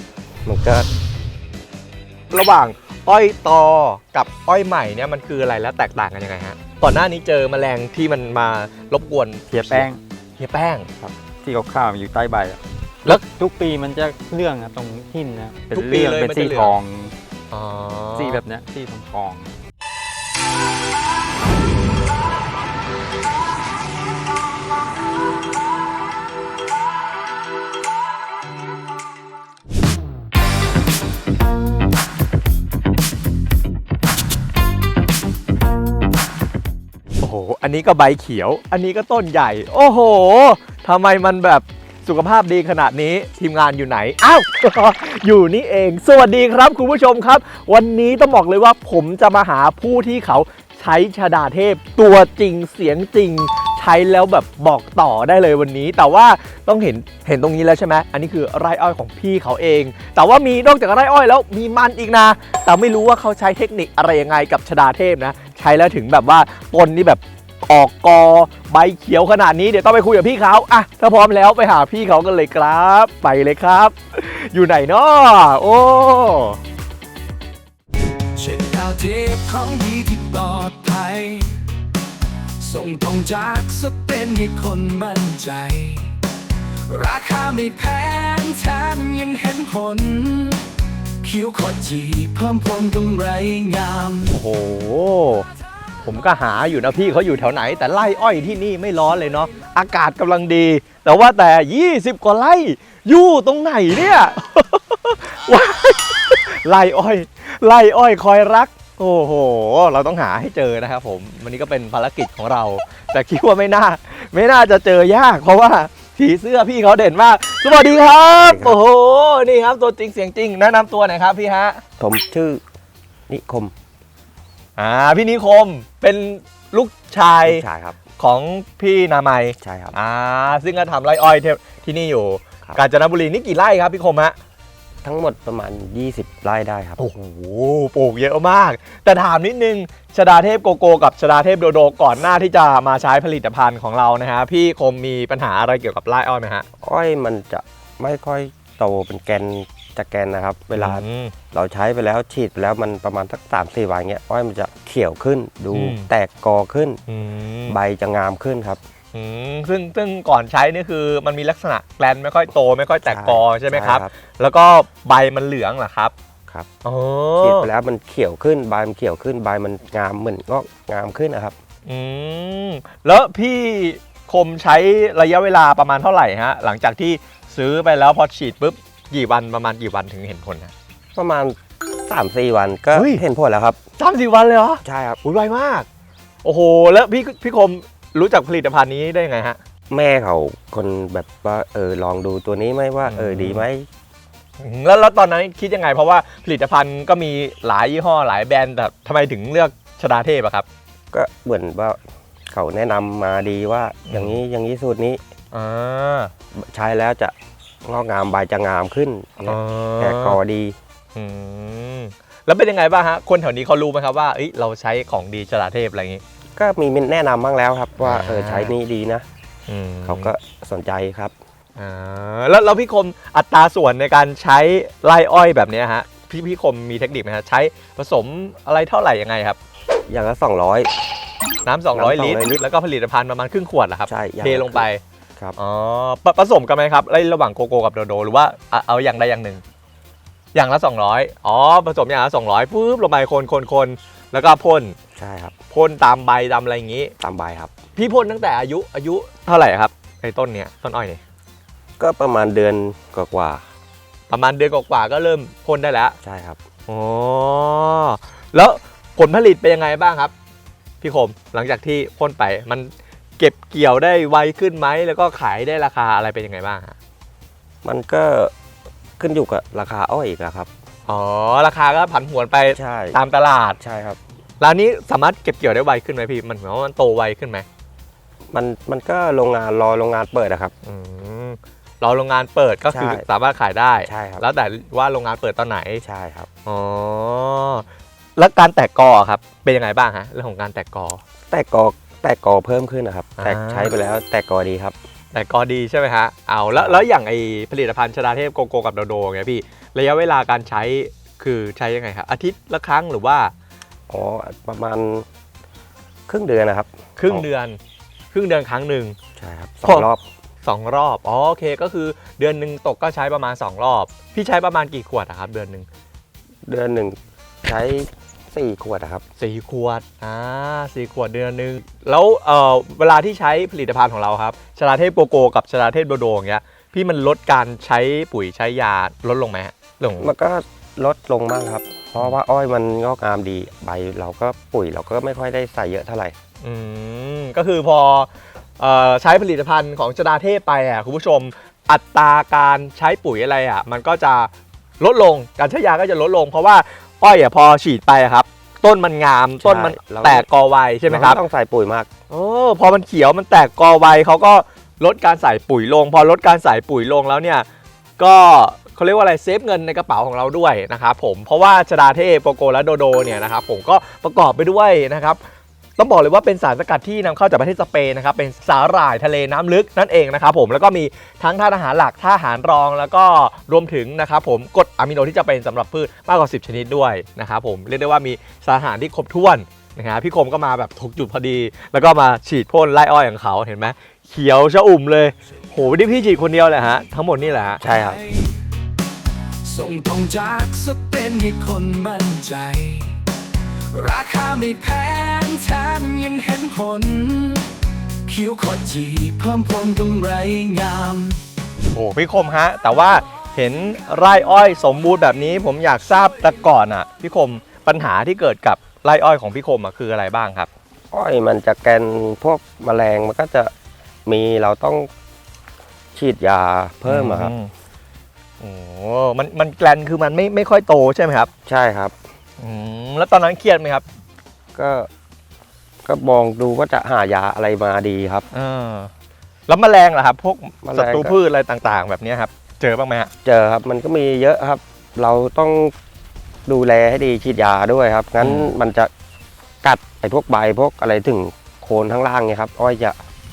มันก็ระหว่างอ้อยตอกับอ้อยใหม่เนี่ยมันคืออะไรและแตกต่างกันยังไงฮะก่อนหน้านี้เจอแมลงที่มันมารบกวนเพียแป้งเฮียแป้ง ที่ขาวๆอยู่ใต้ใบอะแล้ว ทุกปีมันจะเรื่องอะตรงหินนะเป็นทุกปีเรื่องเลยเป็นมันจะสีเหลือง ทองอ๋อ สีแบบเนี้ยสีทองทองโอันนี้ก็ใบเขียว อันนี้ก็ต้นใหญ่ โอ้โหทำไมมันแบบสุขภาพดีขนาดนี้ทีมงานอยู่ไหน อ้าว อยู่นี่เอง สวัสดีครับคุณผู้ชมครับ วันนี้ต้องบอกเลยว่าผมจะมาหาผู้ที่เขาใช้ชาดาเทพ ตัวจริงเสียงจริง ใช้แล้วแบบบอกต่อได้เลยวันนี้ แต่ว่าต้องเห็นเห็นตรงนี้แล้วใช่ไหมอันนี้คือไร่อ้อยของพี่เขาเอง แต่ว่ามีนอกจากไร่อ้อยแล้วมีมันอีกนะ แต่ไม่รู้ว่าเขาใช้เทคนิคอะไรยังไงกับชดาเทพนะ ใช้แล้วถึงแบบว่าต้นนี่แบบ ออกกอใบเขียวขนาดนี้เดี๋ยวต้องไปคุยกับพี่เขาอะถ้าพร้อมแล้วไปหาพี่เขากันเลยครับ ไปเลยครับ อยู่ไหนเนาะโอ้เช็ดดาวเทปของดีที่ปลอดภัย ส่งตรงจากสเปนให้คนมั่นใจ ราคาไม่แพงแถมยังเห็นผลคิ้วขดจีเพิ่มพลกำไรงาม โอ้โห ผมก็หาอยู่นะพี่เขาอยู่แถวไหน แต่ไล่อ้อยที่นี่ไม่ร้อนเลยเนาะอากาศกำลังดี แต่ว่าแต่ 20 กว่าไร่อยู่ตรงไหนเนี่ยว้ายไล่อ้อย ไล่อ้อยคอยรัก โอ้โห เราต้องหาให้เจอนะครับผม วันนี้ก็เป็นภารกิจของเรา แต่คิดว่าไม่น่า ไม่น่าจะเจอยาก เพราะว่าผีเสื้อพี่เขาเด่นมาก สวัสดีครับ โอ้โห นี่ครับตัวจริงเสียงจริง แนะนำตัวหน่อยครับพี่ฮะ ผมชื่อนิคม อ่าพี่นิคมเป็นลูกชายลูกชายครับของพี่นามัยใช่ครับ อ่าซึ่งก็ทำไร่อ้อยที่ที่นี่อยู่ ครับ กาญจนบุรีนี่กี่ไร่ครับพี่คมฮะทั้งหมดประมาณ 20 ไร่ได้ครับ โอ้โหปลูกเยอะมาก แต่ถามนิดนึงชดาเทพโกโก้กับชดาเทพโดโดก่อนหน้าที่จะมาใช้ผลิตภัณฑ์ของเรานะฮะพี่คมมีปัญหาอะไรเกี่ยวกับไร่อ้อยไหมฮะ อ้อยมันจะไม่ค่อยโตเป็นแกน จะแกนนะครับ เวลาอืม เราใช้ไปแล้วฉีดไปแล้วมันประมาณสักสามสี่วันเงี้ยอ้อยมันจะเขียวขึ้น ดูอืม แตกกอขึ้น อืมใบจะงามขึ้นครับ อืมซึ่งซึ่งก่อนใช้นี่คือมันมีลักษณะแกลนไม่ค่อยโตไม่ค่อยแตกกอใช่ไหมครับ แล้วก็ใบมันเหลืองเหรอครับครับ โอ้ฉีดไปแล้วมันเขียวขึ้นใบมันเขียวขึ้นใบมันงามเหมือนงอกงามขึ้นนะครับ อืมแล้วพี่คมใช้ระยะเวลาประมาณเท่าไหร่ฮะ หลังจากที่ซื้อไปแล้วพอฉีดปุ๊บ กี่วันประมาณกี่วันถึงเห็นผลฮะประมาณ3 4วันก็เฮ้ย เห็นผลแล้วครับ สามสี่วันเลยเหรอใช่ครับ อุ้ยไวมาก โอ้โห แล้วพี่พี่คมรู้จักผลิตภัณฑ์นี้ได้ยังไงฮะ แม่เขาคนแบบว่าเออลองดูตัวนี้ไหมว่าเอออืมดีไหม อืมแล้วแล้วตอนนั้นคิดยังไง เพราะว่าผลิตภัณฑ์ก็มีหลายยี่ห้อหลายแบรนด์แต่ทำไมถึงเลือกชดาเทพอะครับก็เหมือนว่าเขาแนะนำมาดีว่าอย่างนี้อย่างนี้สูตรนี้อ่าใช้แล้วจะ งอกงามใบจะงามขึ้นอ๋อ แตกกอดี อืมแล้วเป็นยังไงบ้างฮะ คนแถวนี้เขารู้ไหมครับว่าเอ้ยเราใช้ของดีชดาเทพอะไรอย่างงี้ ก็มีแนะนำบ้างแล้วครับ ว่าอ่า เออใช้นี้ดีนะอืมเขาก็สนใจครับ อ่าแล้วแล้วพี่คมอัตราส่วนในการใช้ไล่อ้อยแบบเนี้ยฮะ พี่พี่คมมีเทคนิคไหมฮะ ใช้ผสมอะไรเท่าไหร่ยังไงครับ อย่างละ 200 น้ำ200น้ำ200ลิตรลิตร แล้วก็ผลิตภัณฑ์ประมาณครึ่งขวดเหรอครับ ใช่อย่างเทลงไป ครับ อ๋อปผสมกันไหมครับไล่ระหว่างโกโก้กับโดโด หรือว่าเอาเอาอย่างใดอย่างหนึ่ง อย่างละ 200 อ๋อ ผสมอย่างละ 200ปุ๊บลงไปคนคนคนแล้วก็พ่น ใช่ครับ พ่นตามใบตามอะไรอย่างงี้ ตามใบครับ พี่พ่นตั้งแต่อายุอายุเท่าไหร่ครับไอ้ต้นเนี้ยต้นอ้อยเนี่ยก็ประมาณเดือนกว่าประมาณเดือนกว่าๆก็เริ่มพ่นได้แล้วๆใช่ครับ อ๋อ แล้วผลผลิตเป็นยังไงบ้างครับ พี่คมหลังจากที่พ่นไปมัน เก็บเกี่ยวได้ไวขึ้นไหมแล้วก็ขายได้ราคาอะไรเป็นยังไงบ้างฮะมันก็ขึ้นอยู่กับราคาอ้อยอีกอะครับ อ๋อราคาก็ผันผวนไปใช่ ตามตลาดใช่ครับ ร้านนี้สามารถเก็บเกี่ยวได้ไวขึ้นไหมพี่มันเหมือนว่ามันโตไวขึ้นไหมมันมันก็โรงงานรอโรงงานเปิดอะครับ อืมรอโรงงานเปิดก็คือใช่ สามารถขายได้ ใช่ครับแล้วแต่ว่าโรงงานเปิดตอนไหน ใช่ครับ อ๋อ แล้วการแตกกอครับ เป็นยังไงบ้างฮะเรื่องของการแตกกอ แตกกอแตกกอเพิ่มขึ้นนะครับอ่าแตกใช้ไปแล้วแตกกอดีครับอแต่กอดีใช่ไหมฮะ เอาแล้วแล้วอย่างไอผลิตภัณฑ์ชดาเทพโกโก้กับโดโดไงพี่ ระยะเวลาการใช้คือใช้ยังไงครับอาทิตย์ละครั้งหรือว่าอ๋อประมาณครึ่งเดือนนะครับ ครึ่งเดือน ครึ่งเดือนครั้งหนึ่ง ใช่ครับสพอองรอบสองรอบอ๋อโอเคก็คือเดือนหนึ่งตกก็ใช้ประมาณ 2 รอบ พี่ใช้ประมาณกี่ขวดอะครับเดือนหนึ่งเดือนหนึ่งใช้ สี่ขวดนะครับ สี่ขวด อ่าสี่ขวดเดือนหนึ่งแล้วเอ่อเวลาที่ใช้ผลิตภัณฑ์ของเราครับ ชลาเทพโกโก้กับชลาเทพโดโดอย่างเงี้ย พี่มันลดการใช้ปุ๋ยใช้ยาลดลงไหมฮะลง มันก็ลดลงบ้างครับ เพราะว่าอ้อยมันงอกงามดีใบเราก็ปุ๋ยเราก็ไม่ค่อยได้ใส่เยอะเท่าไหร่ อืมก็คือพอเอ่อใช้ผลิตภัณฑ์ของชดาเทพไปอะคุณผู้ชมอัตราการใช้ปุ๋ยอะไรอะมันก็จะลดลงการใช้ยาก็จะลดลง เพราะว่า อ้อยอะพอฉีดไปอะครับ ต้นมันงามต้นมันแตกกอไวใช่ไหมครับ เาต้องใส่ปุ๋ยมาก โอ้พอมันเขียวมันแตกกอไวเขาก็ลดการใส่ปุ๋ยลง พอลดการใส่ปุ๋ยลงแล้วเนี่ย ก็เขาเรียกว่าอะไรเซฟเงินในกระเป๋าของเราด้วยนะครับผมเพราะว่าชดาเทพโกโกและโดโดเนี่ยนะครับผมก็ประกอบไปด้วยนะครับ ต้องบอกเลยว่าเป็นสารสกัดที่นำเข้าจากประเทศสเปนนะครับเป็นสาหร่ายทะเลน้ำลึกนั่นเองนะครับผมแล้วก็มีทั้งธาตุอาหารหลักธาตุอาหารรอง แล้วก็รวมถึงนะครับผมกรดอะมิโนที่จะเป็นสำหรับพืชมากกว่า 10 ชนิดด้วยนะครับผมเรียกได้ว่ามีสารอาหารที่ครบถ้วนนะฮะพี่คมก็มาแบบถูกจุดพอดี แล้วก็มาฉีดพ่นไล่อ้อยของเขาเห็นไหมเขียวชะอุ่มเลยโหนี่พี่ฉีดคนเดียวเลยฮะทั้งหมดนี่แหละฮะใช่ครับส่งตรงจากสเปนให้คนมั่นใจ ราคาไม่แพงแถมยังเห็นผล คิ้วขดจีเพิ่มพลกำไรงาม โอ้พี่คมฮะ แต่ว่าเห็นไร่อ้อยสมบูรณ์แบบนี้ ผมอยากทราบแต่ก่อนอะ พี่คมปัญหาที่เกิดกับไร่อ้อยของพี่คมอะคืออะไรบ้างครับ อ้อยมันจะแกนพวกแมลงมันก็จะมีเราต้องฉีดยาเพิ่มอะครับ โอ้มันมันแกลนคือมันไม่ไม่ค่อยโตใช่ไหมครับ ใช่ครับ อืมแล้วตอนนั้นเครียดไหมครับก็ก็มองดูว่าจะหายาอะไรมาดีครับ เออแล้วแมลงล่ะครับ พวกแมลงศัตรูพืชอะไรต่างๆ แบบเนี้ยครับ เจอบ้างไหมฮะเจอครับมันก็มีเยอะครับ เราต้องดูแลให้ดีฉีดยาด้วยครับงั้นอืมมันจะกัดไอ้พวกใบพวกอะไรถึงโคนข้างล่างเนี่ยครับอ้อยจะ